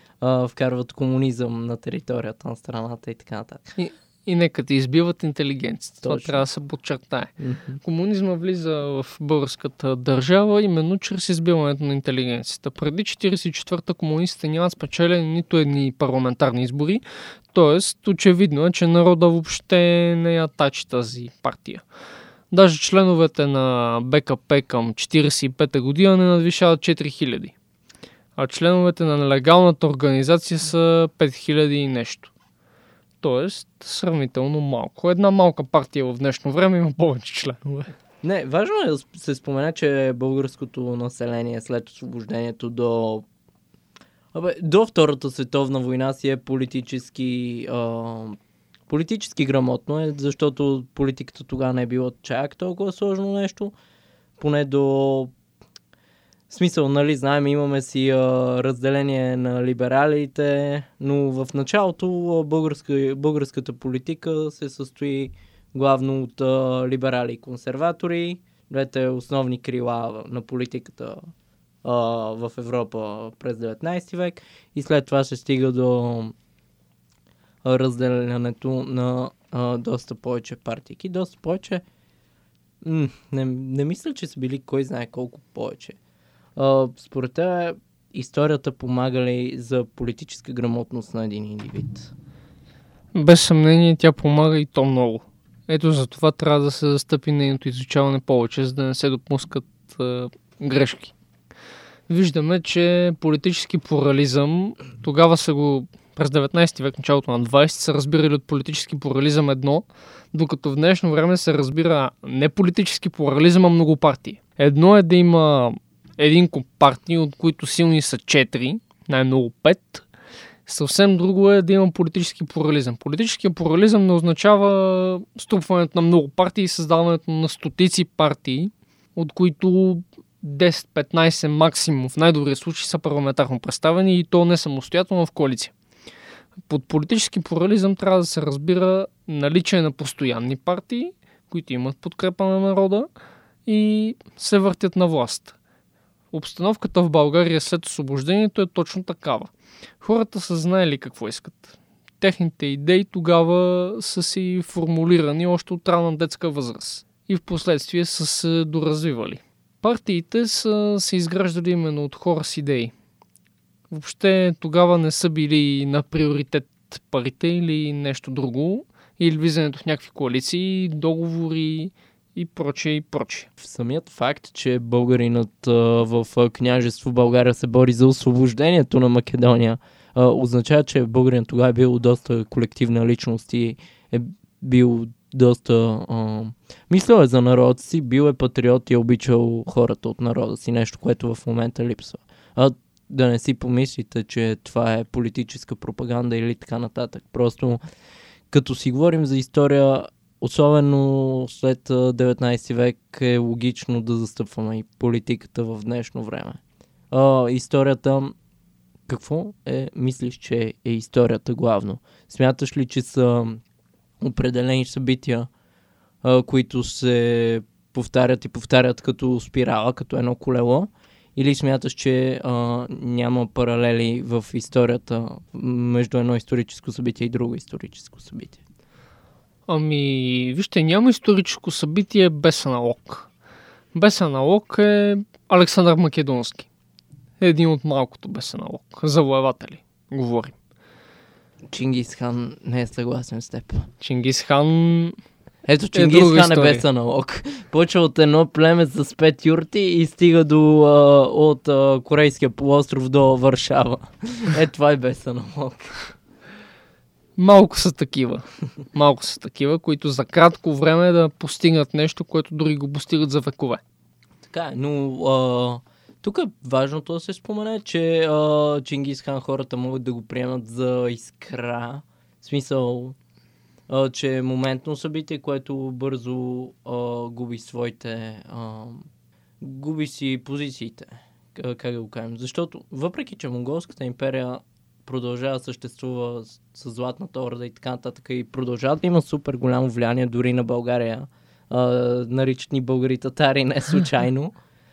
а, вкарват комунизъм на територията на страната и така нататък. И нека ти избиват интелигенцията. Това трябва да се подчертае. Мгм. Комунизма влиза в българската държава именно чрез избиването на интелигенцията. Преди 1944-та комунистите нямат спечелени нито едни парламентарни избори, т.е. очевидно е, че народа въобще не я тачи тази партия. Даже членовете на БКП към 1945 година не надвишават 4000. А членовете на нелегалната организация са 5000 и нещо. Тоест, сравнително малко. Една малка партия в днешно време има повече членове. Не, важно е да се спомена, че българското население след освобождението до... Абе, до Втората световна война си е политически... А, политически грамотно е, защото политиката тогава не е било чак толкова сложно нещо. Поне до... В смисъл, нали, знаем, имаме си а, разделение на либералите, но в началото а, българска, българската политика се състои главно от а, либерали и консерватори, двете основни крила на политиката а, в Европа през 19 век и след това се стига до разделянето на а, доста повече партии. Доста повече. М- не, не мисля, че са били кой знае колко повече. Според теб, историята помага ли за политическа грамотност на един индивид? Без съмнение тя помага и то много. Ето за това трябва да се застъпи нейното изучаване повече, за да не се допускат е, грешки. Виждаме, че политически плурализъм, тогава са го през 19 век, началото на 20, са разбирали от политически плурализъм едно, докато в днешно време се разбира не политически плурализъм, а много партии. Едно е да има един куп партии, от които силни са 4, най-много 5, Съвсем друго е да има политически плурализъм. Политическия плурализъм не означава струпването на много партии и създаването на стотици партии, от които 10-15 максимум в най-добрия случай са парламентарно представени и то не самостоятелно в коалиция. Под политически плурализъм трябва да се разбира наличие на постоянни партии, които имат подкрепа на народа и се въртят на власт. Обстановката в България след освобождението е точно такава. Хората са знаели какво искат. Техните идеи тогава са си формулирани още от ранна детска възраст и в последствие са се доразвивали. Партиите са се изграждали именно от хора с идеи. Въобще тогава не са били на приоритет парите или нещо друго, или влизането в някакви коалиции, договори и прочее и прочее. Самият факт, че българинът а, в княжество България се бори за освобождението на Македония, а, означава, че българин тогава е бил доста колективна личност и е бил доста... А, мислил е за народа си, бил е патриот и е обичал хората от народа си, нещо, което в момента липсва. А, да не си помислите, че това е политическа пропаганда или така нататък. Просто като си говорим за история, особено след а, 19 век е логично да застъпваме и политиката в днешно време. А, историята, какво е, мислиш, че е историята главно? Смяташ ли, че са определени събития, а, които се повтарят и повтарят като спирала, като едно колело? Или смяташ, че а, няма паралели в историята между едно историческо събитие и друго историческо събитие? Ами, вижте, няма историческо събитие без аналог. Без аналог е Александър Македонски. Един от малкото без аналог. Завоеватели, говорим. Чингис хан не е съгласен с теб. Чингис хан Ето, Чингис друга хан е без аналог. Почва от едно племе с пет юрти и стига до а, от а, Корейския полуостров до Варшава. Е, това е без аналог. Малко са такива. Малко са такива, които за кратко време да постигнат нещо, което дори го постигат за векове. Така е, но а, тук е важното да се спомене, че а, Чингис хан хората могат да го приемат за искра. В смисъл, а, че е моментно събитие, което бързо а, губи своите... А, губи си позициите. Как да го кажем? Защото, въпреки, че Монголската империя продължава да съществува с, с Златната орда и така нататък и продължава да има супер голямо влияние дори на България, а, наричат ни българи татари не случайно.